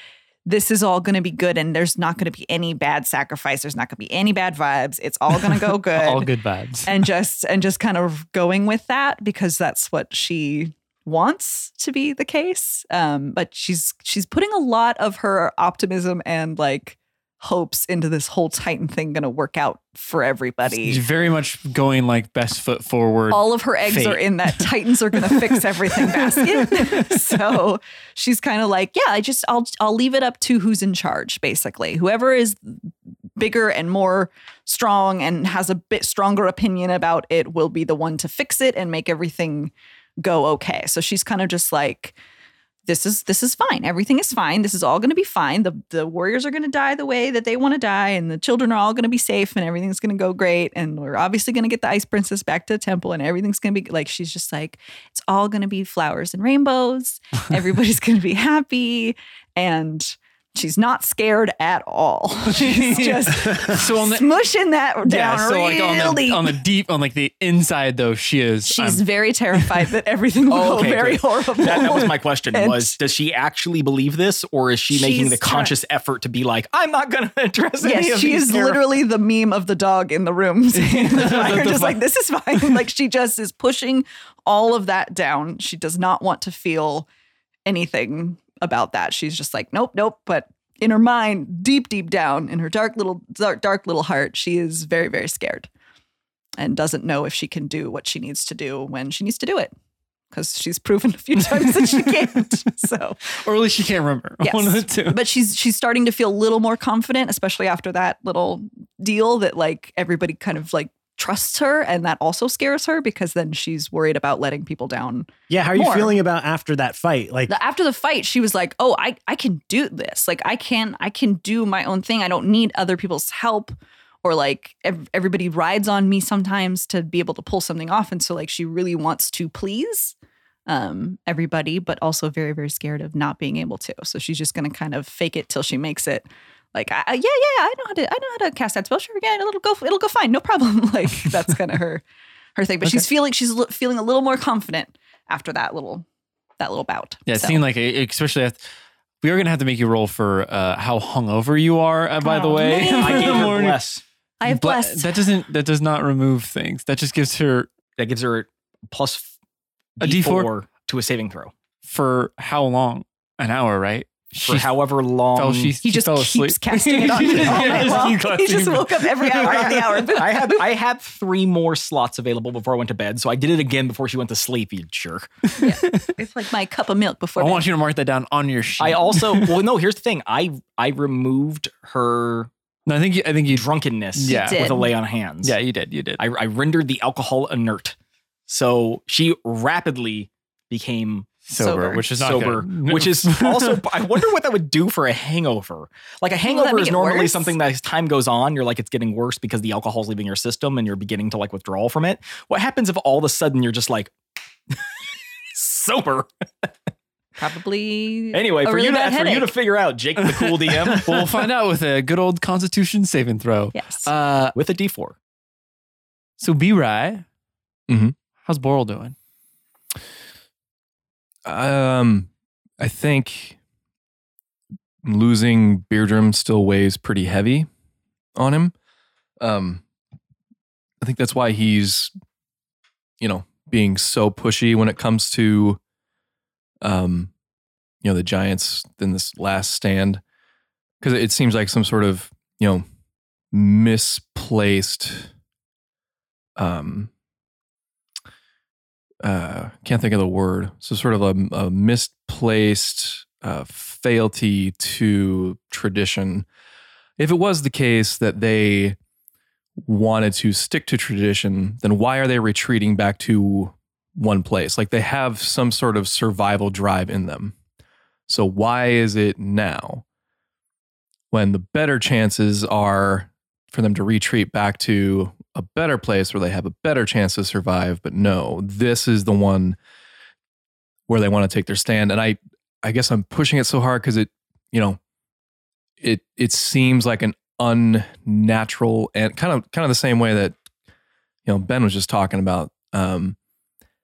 this is all going to be good and there's not going to be any bad sacrifice there's not going to be any bad vibes it's all going to go good all good vibes. and just and just kind of going with that because that's what she wants to be the case um but she's she's putting a lot of her optimism and like hopes into this whole titan thing going to work out for everybody She's very much going like best foot forward. all of her eggs fate. are in that Titans are going to fix everything basket. so she's kind of like, yeah, I just I'll I'll leave it up to who's in charge basically. Whoever is bigger and more strong and has a bit stronger opinion about it will be the one to fix it and make everything go okay. So she's kind of just like this is this is fine. Everything is fine. This is all going to be fine. The the warriors are going to die the way that they want to die, and the children are all going to be safe, and everything's going to go great. And we're obviously going to get the ice princess back to the temple, and everything's going to be like she's just like it's all going to be flowers and rainbows. Everybody's going to be happy, and she's not scared at all. She's just so on the smushing that down really on the, deep. on the deep, on like the inside though, she is. She's um, very terrified that everything will Oh, okay, go very great. horrible. That, that was my question: And- was does she actually believe this, or is she making She's the conscious effort to be like, I'm not going to address any Yes, of she these is terrible- literally the meme of the dog in the room. saying the fire, just like this is fine. Like she just is pushing all of that down. She does not want to feel anything about that. She's just like, nope, nope. But in her mind, deep, deep down, in her dark little dark, dark little heart, she is very, very scared and doesn't know if she can do what she needs to do when she needs to do it. Because she's proven a few times that she can't. So or at least she can't remember. Yes. One of the two. but she's she's starting to feel a little more confident especially after that little deal that like everybody kind of like trusts her and that also scares her because then she's worried about letting people down Yeah, how are you More. feeling about after that fight? Like, The- after the fight she was like oh i i can do this like i can i can do my own thing i don't need other people's help or like ev- everybody rides on me sometimes to be able to pull something off and so like she really wants to please um everybody but also very very scared of not being able to so she's just going to kind of fake it till she makes it Like, I, I- yeah, yeah, I know how to, I know how to cast that spell. Sure, yeah, it'll go, it'll go fine, no problem. Like that's kind of her, her thing. But she's feeling, she's li- feeling a little more confident after that little, that little bout. Yeah, it So- seemed like, it, especially after, we are gonna have to make you roll for uh, how hungover you are. Uh, by the Oh, way, man. I gave her Morning. bless. I have But blessed. That doesn't. That does not remove things. That just gives her That gives her plus f- A D4? to a saving throw for how long? An hour, right? for however long. fell. She he she just fell keeps asleep. casting it on She you. Oh, just- all yeah, night just long. keep He casting just woke up every hour on the hour. I had I had three more slots available before I went to bed, so I did it again before she went to sleep. You jerk. It's like my cup of milk before I bed. want you to mark that down on your sheet. I also well no. Here's the thing. I I removed her No, I think. You, I think you. drunkenness. Yeah. You with a did. lay on hands. Yeah, you did. You did. I, I rendered the alcohol inert, so she rapidly became sober, Sober. which is not sober, good. which is also. I wonder what that would do for a hangover. Like a hangover make is it normally worse? something that as time goes on, you're like it's getting worse because the alcohol's leaving your system and you're beginning to like withdraw from it. What happens if all of a sudden you're just like sober? Probably. Anyway, a for really you to bad for you to headache. figure out, Jake the cool DM we'll find out with a good old Constitution saving throw. Yes. Uh, with a D four. so B Rye, Mm-hmm. Mhm. how's Boral doing? Um, I think losing Beardrum still weighs pretty heavy on him. Um, I think that's why he's, you know, being so pushy when it comes to, um, you know, the Giants in this last stand, because it seems like some sort of you know misplaced, um, uh, can't think of the word. So sort of a, a misplaced uh, fealty to tradition. If it was the case that they wanted to stick to tradition, then why are they retreating back to one place? Like they have some sort of survival drive in them. So why is it now when the better chances are for them to retreat back to a better place where they have a better chance to survive but no this is the one where they want to take their stand and i i guess i'm pushing it so hard cuz it you know it it seems like an unnatural and kind of kind of the same way that you know ben was just talking about um